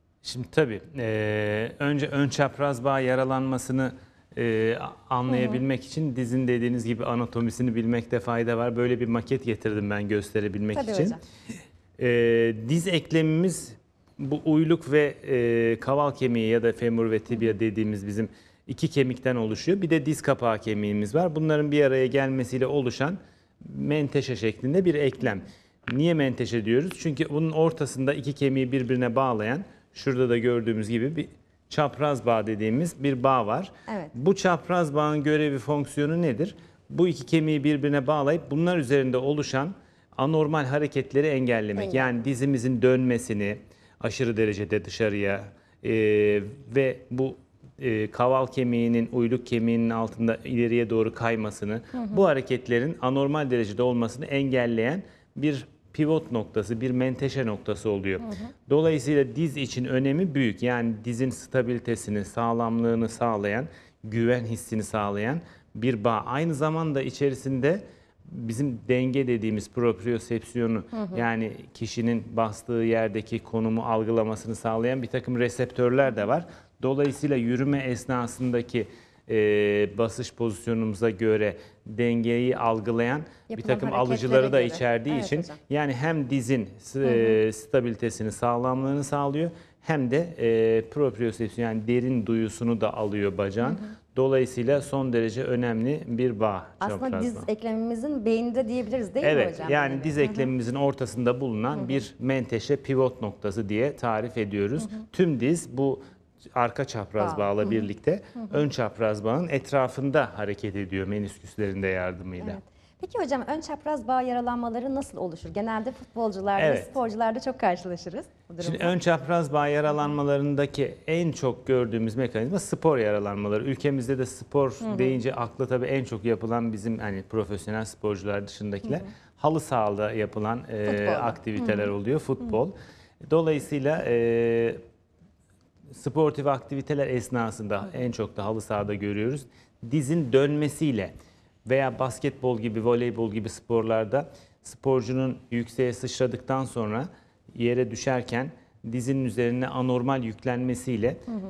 Şimdi tabii eee, önce ön çapraz bağ yaralanmasını eee, anlayabilmek için dizin dediğiniz gibi anatomisini bilmekte fayda var. Böyle bir maket getirdim ben gösterebilmek Tabii için. hocam. Eee, diz eklemimiz bu uyluk ve eee, kaval kemiği ya da femur ve tibia dediğimiz bizim iki kemikten oluşuyor. Bir de diz kapağı kemiğimiz var. Bunların bir araya gelmesiyle oluşan menteşe şeklinde bir eklem. Niye menteşe diyoruz? Çünkü bunun ortasında iki kemiği birbirine bağlayan, şurada da gördüğümüz gibi bir çapraz bağ dediğimiz bir bağ var. Evet. Bu çapraz bağın görevi, fonksiyonu nedir? Bu iki kemiği birbirine bağlayıp bunlar üzerinde oluşan anormal hareketleri engellemek. Engel. Yani dizimizin dönmesini aşırı derecede dışarıya e, ve bu e, kaval kemiğinin, uyluk kemiğinin altında ileriye doğru kaymasını, bu hareketlerin anormal derecede olmasını engelleyen bir pivot noktası, bir menteşe noktası oluyor. Dolayısıyla diz için önemi büyük. Yani dizin stabilitesini, sağlamlığını sağlayan, güven hissini sağlayan bir bağ. Aynı zamanda içerisinde bizim denge dediğimiz propriosepsiyonu yani kişinin bastığı yerdeki konumu algılamasını sağlayan bir takım reseptörler de var. Dolayısıyla yürüme esnasındaki e, basış pozisyonumuza göre dengeyi algılayan bir Yapılan takım hareketlere alıcıları da göre. içerdiği Evet için hocam. yani hem dizin e, stabilitesini, sağlamlığını sağlıyor hem de e, propriosepsiyon yani derin duyusunu da alıyor bacağın. Dolayısıyla son derece önemli bir bağ. Aslında çapraz diz eklemimizin beyninde diyebiliriz değil mi Evet hocam? yani Evet. diz eklemimizin ortasında bulunan bir menteşe pivot noktası diye tarif ediyoruz. Tüm diz bu arka çapraz Bağ. bağla birlikte ön çapraz bağın etrafında hareket ediyor menisküslerin de yardımıyla. Evet. Peki hocam ön çapraz bağ yaralanmaları nasıl oluşur? Genelde futbolcularda, Evet. sporcularda çok karşılaşırız bu. Şimdi ön çapraz bağ yaralanmalarındaki en çok gördüğümüz mekanizma spor yaralanmaları. Ülkemizde de spor deyince akla tabii en çok yapılan bizim hani profesyonel sporcular dışındakiler halı sahada yapılan e, Futbolda. aktiviteler oluyor. Futbol. Dolayısıyla e, sportif aktiviteler esnasında en çok da halı sahada görüyoruz. Dizin dönmesiyle veya basketbol gibi, voleybol gibi sporlarda sporcunun yükseğe sıçradıktan sonra yere düşerken dizinin üzerine anormal yüklenmesiyle